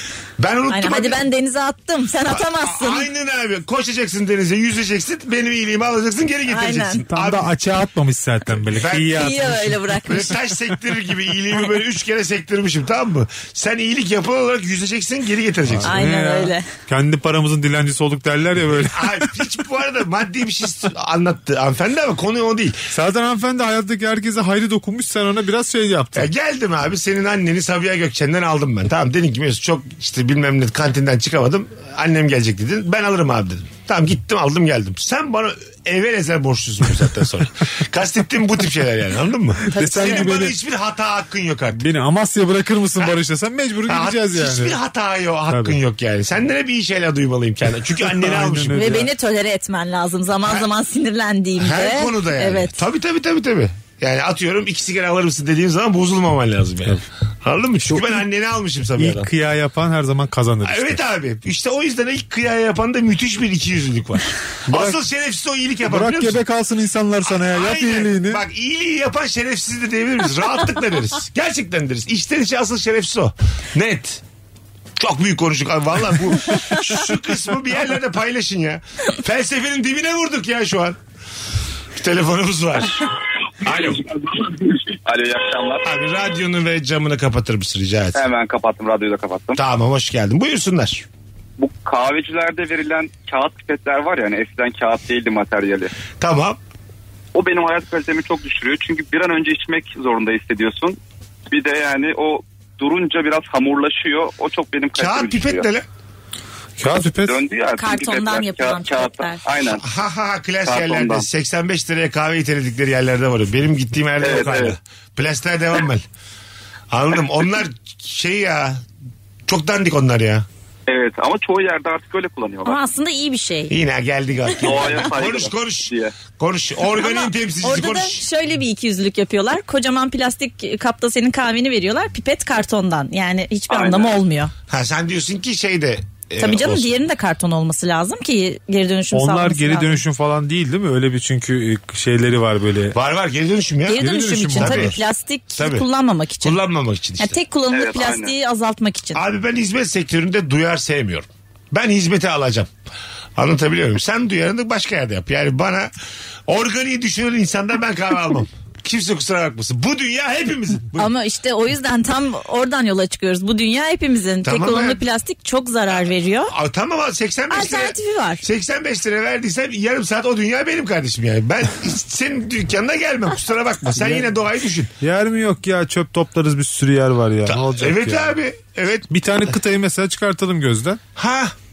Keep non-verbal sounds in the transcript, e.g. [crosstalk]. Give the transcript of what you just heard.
Ben unuttum. Aynen, hadi ben denize attım sen atamazsın. Aynen abi. Koşacaksın denize, yüzeceksin. Benim iyiliğimi alacaksın, geri getireceksin. Aynen. Tam Abi, da açığa atmamış zaten böyle. Ben- Kıyıya İyi atmış. öyle [laughs] Böyle bırakmış. taş sektirir gibi iyiliğimi böyle üç kere sektirmişim tamam mı? Sen iyilik yapan olarak yüzeceksin, geri getireceksin. Ne Aynen ya? öyle. Kendi paramızın dilencisi olduk derler [laughs] ya böyle. Abi, hiç bu arada maddi bir şey anlattı hanımefendi ama konu o değil. Zaten hanımefendi hayattaki herkese hayrı dokunmuş sen ona biraz şey yaptın. Ya E, geldim abi senin anneni Sabiha Gökçen'den aldım ben. Tamam dedin ki Mesut çok işte bilmem ne kantinden çıkamadım. Annem gelecek dedin. Ben alırım abi dedim. Tamam gittim aldım geldim. Sen bana evvel ezel borçlusun bu saatten [laughs] sonra. Kastettiğim bu tip şeyler yani anladın mı? Desen Senin ki bana beni- hiçbir hata hakkın yok artık. Beni Amasya bırakır mısın Barış desen mecbur Ha, gideceğiz yani. Hiçbir hata yok, hakkın Tabii. yok yani. Senden hep iyi şeyler duymalıyım kendime. Çünkü anneni Aynen almışım. öyle. Ve beni tolere etmen lazım. Zaman zaman sinirlendiğimde. Her konuda yani. Evet. Tabii tabii tabii tabii. Yani atıyorum iki sigara alır mısın dediğim zaman bozulmaman lazım yani. Anladın mı? Çünkü ben anneni almışım Sabiha'dan. İlk kıya yapan her zaman kazanır işte. Evet abi. İşte o yüzden ilk kıya yapan da müthiş bir ikiyüzlülük [laughs] var. Asıl şerefsiz o iyilik yapar Bırak biliyor musun? gebe kalsın insanlar sana ya. Yap Aynen. iyiliğini. Bak iyiliği yapan şerefsiz de diyebilir miyiz? Rahatlıkla [laughs] deriz. Gerçekten deriz. İçten içe asıl şerefsiz o. Net. Çok büyük konuştuk abi. Valla bu şu kısmı bir yerlerde paylaşın ya. Felsefenin dibine vurduk ya şu an. Bir telefonumuz var. Alo. Alo iyi akşamlar. Abi radyonu ve camını kapatır mısın rica et. Hemen kapattım radyoyu da kapattım. Tamam hoş geldin. Buyursunlar. Bu kahvecilerde verilen kağıt pipetler var ya hani eskiden kağıt değildi materyali. Tamam. O benim hayat kalitemi çok düşürüyor. Çünkü bir an önce içmek zorunda hissediyorsun. Bir de yani o durunca biraz hamurlaşıyor. O çok benim kalitemi Kağıt düşürüyor. pipet ne lan? Kağıt pipet. Döndü ya. bütün Kartondan pipetler, yapılan kağıt- kağıtlar. pipetler. Aynen. [laughs] Ha ha ha klas Saat yerlerde. ondan. 85 liraya kahve iteledikleri yerlerde var. o. Benim gittiğim yerde Evet, yok hala. evet. Plastikler devam ben. Anladım. Onlar şey ya. Çok dandik onlar ya. Evet ama çoğu yerde artık öyle kullanıyorlar. Ama aslında iyi bir şey. Yine geldik artık. Doğaya saygı konuş var konuş. diye. Konuş. Organin Ama temsilcisi orada da konuş. şöyle bir ikiyüzlülük yapıyorlar. Kocaman plastik kapta senin kahveni veriyorlar. Pipet kartondan. Yani hiçbir Aynen. anlamı olmuyor. Ha sen diyorsun ki şeyde. e, Tabii canım olsun. diğerinin de karton olması lazım ki geri dönüşüm Onlar sağlaması geri lazım. dönüşüm falan değil değil mi? Öyle bir çünkü e, şeyleri var böyle. Var var geri dönüşüm ya. Geri dönüşüm, için var. tabii, plastik Tabii. kullanmamak için. Kullanmamak için işte. Yani tek kullanımlık Evet, plastiği azaltmak için. Abi ben hizmet sektöründe duyar sevmiyorum. Ben hizmete alacağım. Anlatabiliyor muyum? Sen duyarını başka yerde yap. Yani bana organiği düşünen insandan ben kahve almam. Kimse kusura bakmasın. Bu dünya hepimizin. Bu- Ama işte o yüzden tam oradan yola çıkıyoruz. Bu dünya hepimizin. Tamam tek kullanımlı hayat- plastik çok zarar veriyor. Aa, tamam ama 85 lira. Alternatifi [laughs] var. 85 lira verdiysem yarım saat o dünya benim kardeşim yani. Ben senin dükkanına gelmem kusura bakma. Sen yine doğayı düşün. Yer mi yok ya çöp toplarız bir sürü yer var ya. ne olacak evet ya? abi. Evet. Bir tane kıtayı mesela çıkartalım gözden. Ha